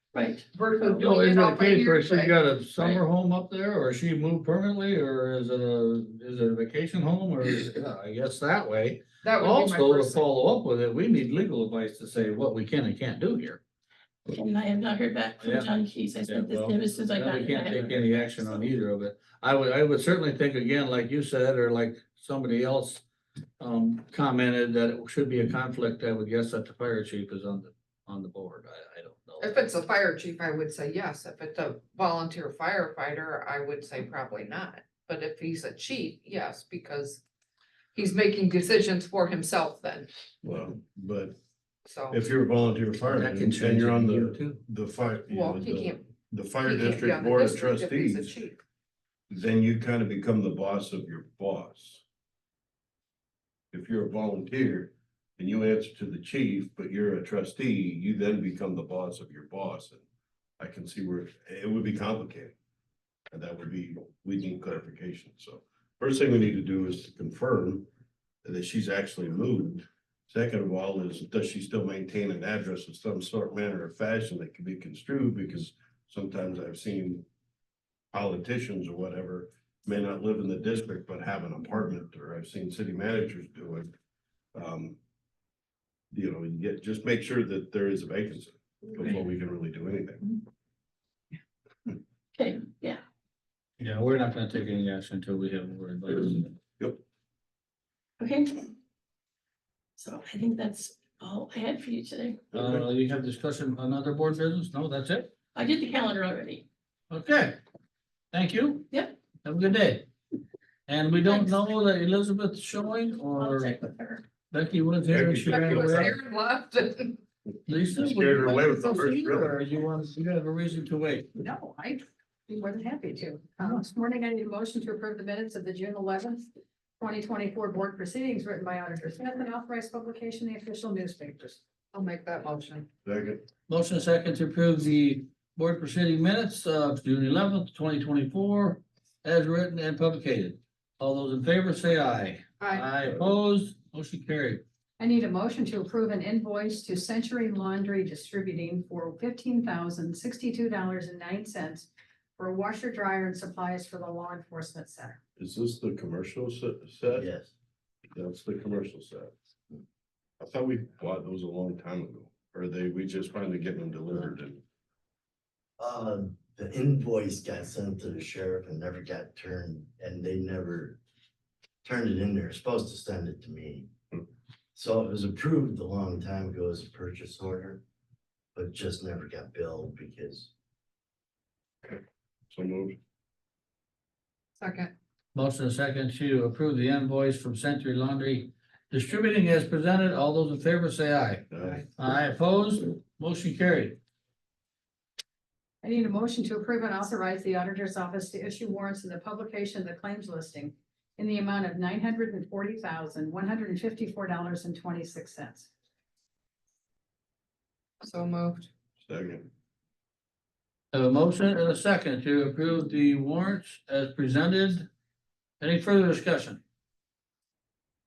Right, versus No, doing is it it a all by case where she hearsay. got a summer home up there, or she moved permanently, or is it a, is it a vacation home, or, is- yeah, I guess that way. That would be my Also, to first. follow up with it, we need legal advice to say what we can and can't do here. and I have not heard back Yeah. from John Keys, I sent Yeah, this well, to him as soon as I Then got we can't take it. any action on either of it. I would, I would certainly think again, like you said, or like somebody else um, commented that it should be a conflict, I would guess that the fire chief is on the, on the board, I, I don't know. If it's a fire chief, I would say yes. If it's a volunteer firefighter, I would say probably not. But if he's a chief, yes, because he's making decisions for himself then, Well, but so. if you're a volunteer fire, Mm-hmm. That can and change you're on in a year the, too. the fire, you Well, know, he the, can't, the he fire can't be district on the board of district if he's a trustees, chief. then you kind of become the boss of your boss. If you're a volunteer and you answer to the chief, but you're a trustee, you then become the boss of your boss. And I can see where it would be complicated. And that would be, we need clarification. So first thing we need to do is to confirm that she's actually moved. Second of all is, does she still maintain an address of some sort, manner or fashion that can be construed? Because sometimes I've seen politicians or whatever may not live in the district but have an apartment, or I've seen city managers do it. Um, You know, you get, just make sure that there is a vacancy before we can really do anything. Okay, yeah, Yeah, we're not gonna take any action until we have more advice. Mm-hmm. okay. So I think that's all I had for you today. Uh, you have discussion on other board business? No, that's it? I did the calendar already. Okay, thank you. Yep. Have a good day. And we don't Thanks. know that Elizabeth's showing I'll or check with her. Becky was here and she Becky ran Becky was away. there and left and- Lisa. You would scared her you away like with the to first proceed, really. Or you want, you have a reason to wait? No, I'd be more than happy to. Um, this morning I need a motion to approve the minutes of the June eleventh, twenty twenty-four board proceedings written by Auditor Smith and authorized publication in the official newspapers. I'll make that motion. Second, Motion second to approve the board proceeding minutes of June eleventh, twenty twenty-four as written and publicated. All those in favor say aye. I, Aye opposed, motion carried. I need a motion to approve an invoice to Century Laundry Distributing for fifteen thousand sixty-two dollars and nine cents for a washer, dryer, and supplies for the law enforcement center. is this the commercial se- set? Yes. That's the commercial set. I thought we bought those a long time ago, or they, we just finally getting them delivered and. Uh, the invoice got sent to the sheriff and never got turned, and they never turned it in. They're supposed to send it to me. Hmm. So it was approved a long time ago as a purchase order, but just never got billed because So moved. second, Motion and second to approve the invoice from Century Laundry Distributing as presented. All those in favor say aye. Aye. Aye opposed, motion carried. I need a motion to approve and authorize the auditor's office to issue warrants in the publication of the claims listing in the amount of nine hundred and forty thousand, one hundred and fifty-four dollars and twenty-six cents. so moved. Second, A motion and a second to approve the warrants as presented. Any further discussion?